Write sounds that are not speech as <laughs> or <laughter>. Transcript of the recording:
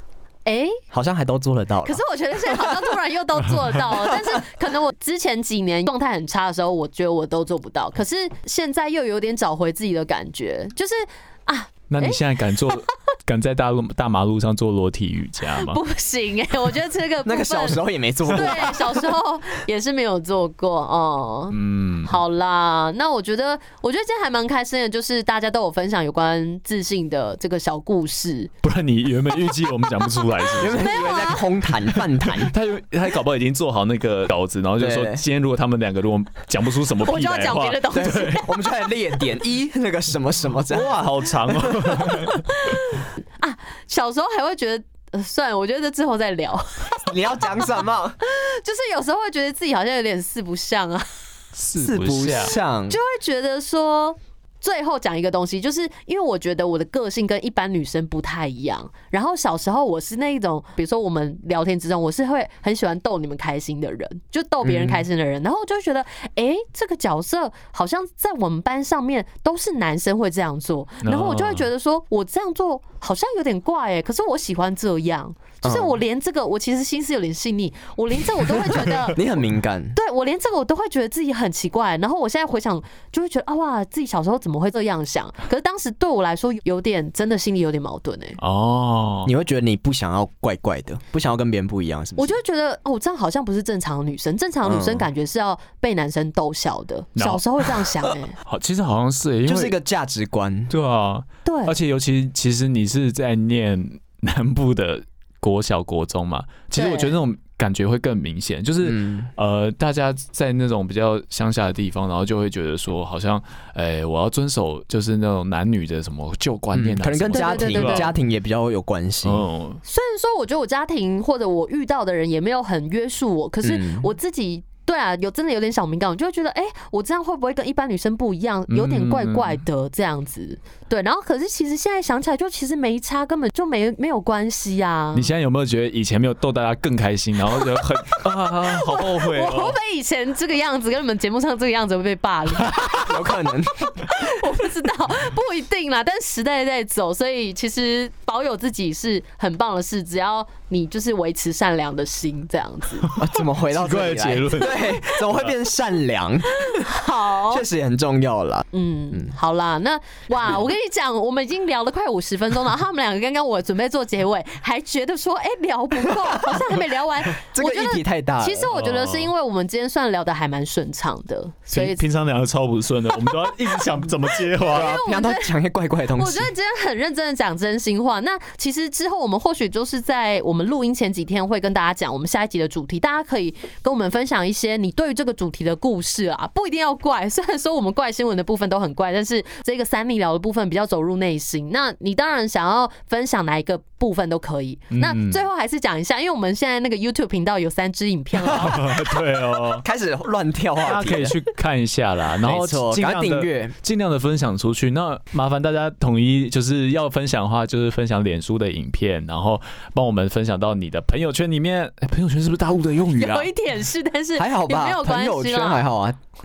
哎、好像还都做得到 <laughs> 啦。可是我觉得现在好像突然又都做得到了，但是可能我之前几年状态很差的时候，我觉得我都做不到。可是现在又有点找回自己的感觉，就是那你现在敢做， <laughs> 敢在大路大马路上做裸体瑜伽吗？不行哎、我觉得这个那个小时候候也 <laughs> 没做 <laughs> 过，对小时候也是没有做过哦。嗯，好啦，那我觉得，我觉得今天还蛮开心的，就是大家都有分享有关自信的这个小故事。不然你原本预计我们讲不出来，是不原是？本以为在空谈半谈，他有他搞不好已经做好那个稿子，然后就说对今天如果他们两个如果讲不出什么我屁就要来的讲话别，的东西。对， <laughs> 我们就来列点一那个什么什么这样。哇，好长哦。 <laughs> 小时候还会觉得。呃算了，我觉得这之后再聊。 <laughs> 你要讲什么？就是有时候会觉得自己好像有点四不像啊，四不像，像，，就会觉得说，最后讲一个东西，就是因为我觉得我的个性跟一般女生不太一样。然后小时候我是那一种，比如说我们聊天之中，我是会很喜欢逗你们开心的人，就逗别人开心的人。然后我就会觉得，哎、这个角色好像在我们班上面都是男生会这样做，然后我就会觉得说，我这样做好像有点怪哎、可是我喜欢这样，就是我连这个，我其实心思有点细腻，我连这我都会觉得你很敏感，对我连这个我都会觉得自己很奇怪。然后我现在回想，就会觉得啊哇，自己小时候怎么会这样想？可是当时对我来说，有点真的心里有点矛盾哎、哦，你会觉得你不想要怪怪的，不想要跟别人不一样，是不是？我就会觉得哦，这样好像不是正常的女生，正常的女生嗯感觉是要被男生逗笑的。 No 小时候会这样想哎、好，其实好像是耶，因为就是一个价值观，对啊， <laughs> 对而且尤其其实你是在念南部的国小国中嘛，其实我对觉得那种感觉会更明显，就是。嗯，呃，大家在那种比较乡下的地方，然后就会觉得说，好像，哎、我要遵守就是那种男女的什么旧观念、啊嗯可能什跟么家什么对对对庭对家庭也比较有关系，嗯，虽然说我觉得我家庭或者我遇到的人也没有很约束我，可是嗯我自己。对啊，有真的有点小敏感，我就会觉得，哎、我这样会不会跟一般女生不一样，有点怪怪的这样子？对，然后可是其实现在想起来，就其实没差，根本就没没有关系啊。你现在有没有觉得以前没有逗大家更开心，然后就很 <laughs> 啊，好后悔我会不哦？会以前这个样子，跟你们节目上这个样子会被霸凌？有可能。我不知道，不一定啦。但时代在走，所以其实保有自己是很棒的事，只要你就是维持善良的心，这样子。啊 <laughs> 怎么回到奇怪的这里来结论对，怎么会变善良？好，确实也很重要啦。哦嗯，好啦，那哇，我跟你讲，我们已经聊了快五十分钟了，他们两个刚刚我准备做结尾，还觉得说，哎、聊不够，好像还没聊完。这我个觉议得题太大了。其实我觉得是因为我们今天算聊的还蛮顺畅的，所以平平常聊的超不顺的，我们都要一直想怎么接话、 <laughs> 对啊，平常都讲一些怪怪的东我西觉得。今天很认真的讲真心话。那其实之后我们或许就是在我们录音前几天会跟大家讲我们下一集的主题，大家可以跟我们分享一些你对于这个主题的故事啊，不一定要怪。虽然说我们怪新闻的部分都很怪，但是这个三密聊的部分比较走入内心。那你当然想要分享哪一个部分都可以。那嗯最后还是讲一下，因为我们现在那个 YouTube 频道有三支影片了。对哦。开始乱跳大话家题，可以去看一下 <laughs> 啦，然后没错尽赶量快的订阅尽量的分享出去。那麻烦大家统一就是要分享的话，就是分享脸书的影片，然后帮我们分享到你的朋友圈里面。哎朋友圈是不是大陆的用语啊有？一点是，但是还好也没吧？有朋关友系圈啦还。好啊。